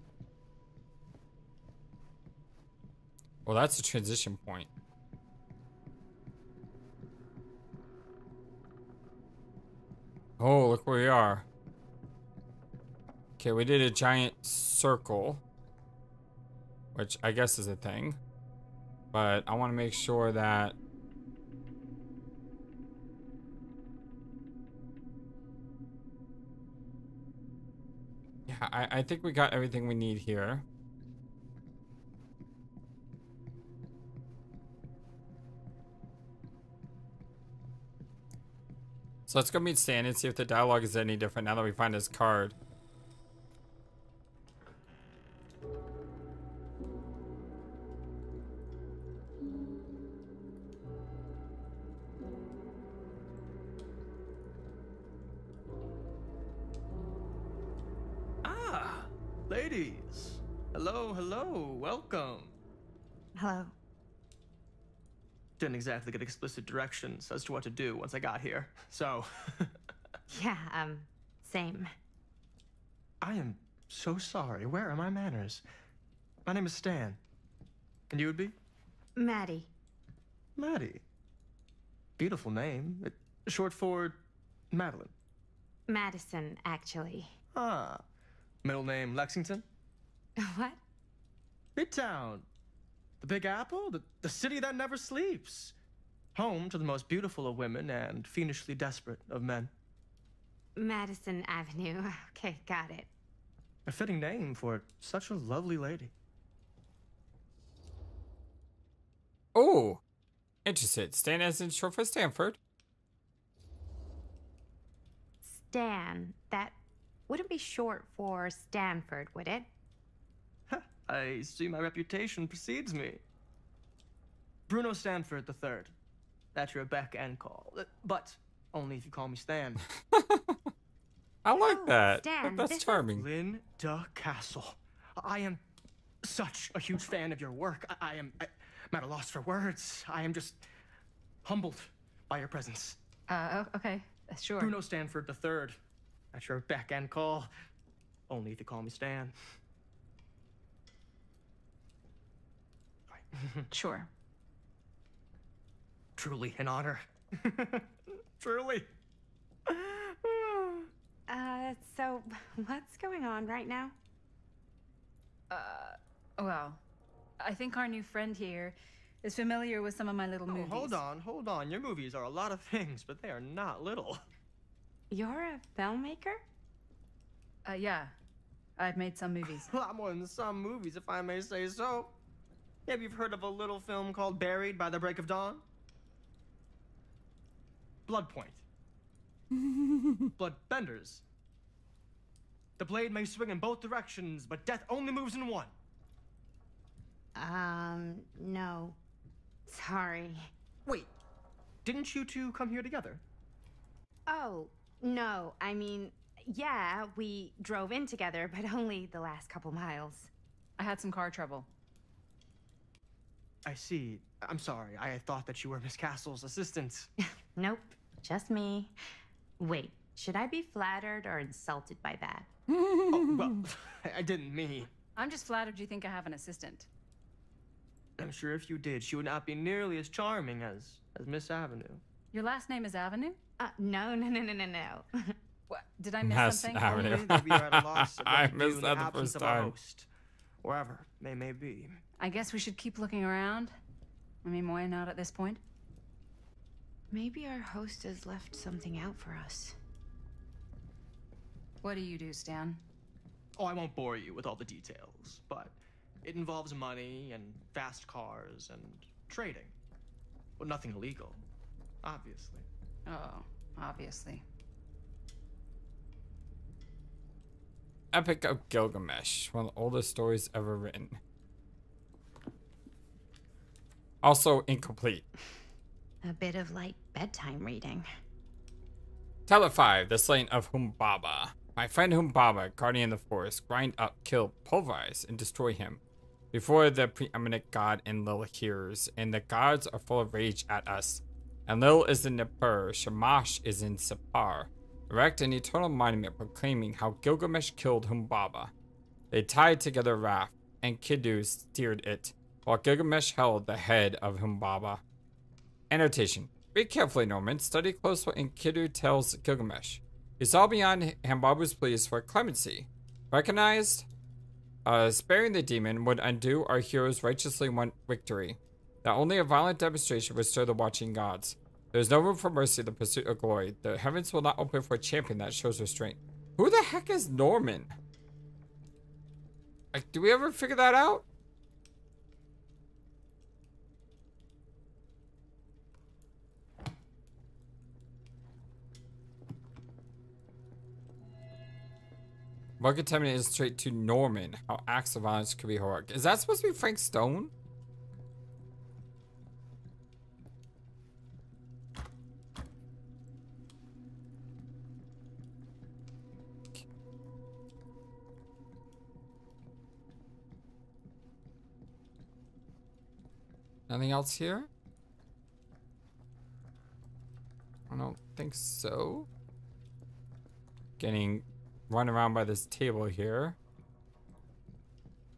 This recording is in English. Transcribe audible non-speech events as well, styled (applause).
Well, that's a transition point. Oh, look where we are. Okay, we did a giant circle, which I guess is a thing. But I want to make sure that Yeah, I, I think we got everything we need here. So let's go meet Stan and see if the dialogue is any different now that we find his card. Exactly get explicit directions as to what to do once I got here. So, (laughs) Yeah, um, same. I am so sorry. Where are my manners? My name is Stan. And you would be? Maddie. Maddie. Beautiful name. Short for Madeline. Madison, actually. Ah. Middle name Lexington? (laughs) What? Midtown. The Big Apple, the, the city that never sleeps. Home to the most beautiful of women and fiendishly desperate of men. Madison Avenue. (laughs) Okay, got it. A fitting name for such a lovely lady. Oh, interested. Stan as in short for Stanford. Stan. That wouldn't be short for Stanford, would it? I see my reputation precedes me. Bruno Stanford III. That's your beck and call. Uh, But only if you call me Stan. (laughs) I like Oh, that. Stan, That's this is- charming. Linda Castle. I am such a huge fan of your work. I, I am I, I'm at a loss for words. I am just humbled by your presence. Uh, okay, uh, sure. Bruno Stanford III. At your beck and call. Only if you call me Stan. (laughs) Sure. Truly an honor. (laughs) Truly. Uh, so what's going on right now? Uh, well, I think our new friend here is familiar with some of my little Oh, movies. hold on, hold on. Your movies are a lot of things, but they are not little. You're a filmmaker? Uh, yeah. I've made some movies. (laughs) A lot more than some movies, if I may say so. Maybe you've heard of a little film called Buried by the Break of Dawn? Blood Point. (laughs) Bloodbenders. The blade may swing in both directions, but death only moves in one. Um, no. Sorry. Wait, didn't you two come here together? Oh, no. I mean, yeah, we drove in together, but only the last couple miles. I had some car trouble. I see. I'm sorry. I thought that you were Miss Castle's assistant. (laughs) Nope, just me. Wait, should I be flattered or insulted by that? (laughs) oh, well, (laughs) I didn't mean. I'm just flattered you think I have an assistant. I'm sure if you did, she would not be nearly as charming as as Miss Avenue. Your last name is Avenue? Uh, no, no, no, no, no, no. What? Did I miss Yes, something? Avenue. Only that we are at a loss I missed that the the first time. host, wherever they may be. I guess we should keep looking around. I mean, why not at this point? Maybe our host has left something out for us. What do you do, Stan? Oh, I won't bore you with all the details, but it involves money and fast cars and trading. Well, nothing illegal, obviously. Oh, obviously. Epic of Gilgamesh, one of the oldest stories ever written. Also incomplete. A bit of light bedtime reading. Teller 5, The Slaying of Humbaba. My friend Humbaba, guardian of the forest, grind up, kill, pulverize, and destroy him. Before the preeminent god Enlil hears, and the gods are full of rage at us. And Enlil is in Nippur, Shamash is in Sippar. Erect an eternal monument proclaiming how Gilgamesh killed Humbaba. They tied together a raft, Enkidu steered it, while Gilgamesh held the head of Humbaba. Annotation. Read carefully, Norman. Study closely and Enkidu tells Gilgamesh. He saw beyond Humbaba's pleas for clemency. Recognized? Uh, sparing the demon would undo our hero's righteously won victory. That only a violent demonstration would stir the watching gods. There is no room for mercy in the pursuit of glory. The heavens will not open for a champion that shows restraint. Who the heck is Norman? Like, do we ever figure that out? What contaminated is straight to Norman? How acts of violence could be heroic. Is that supposed to be Frank Stone? Nothing else here? I don't think so. Getting run around by this table here.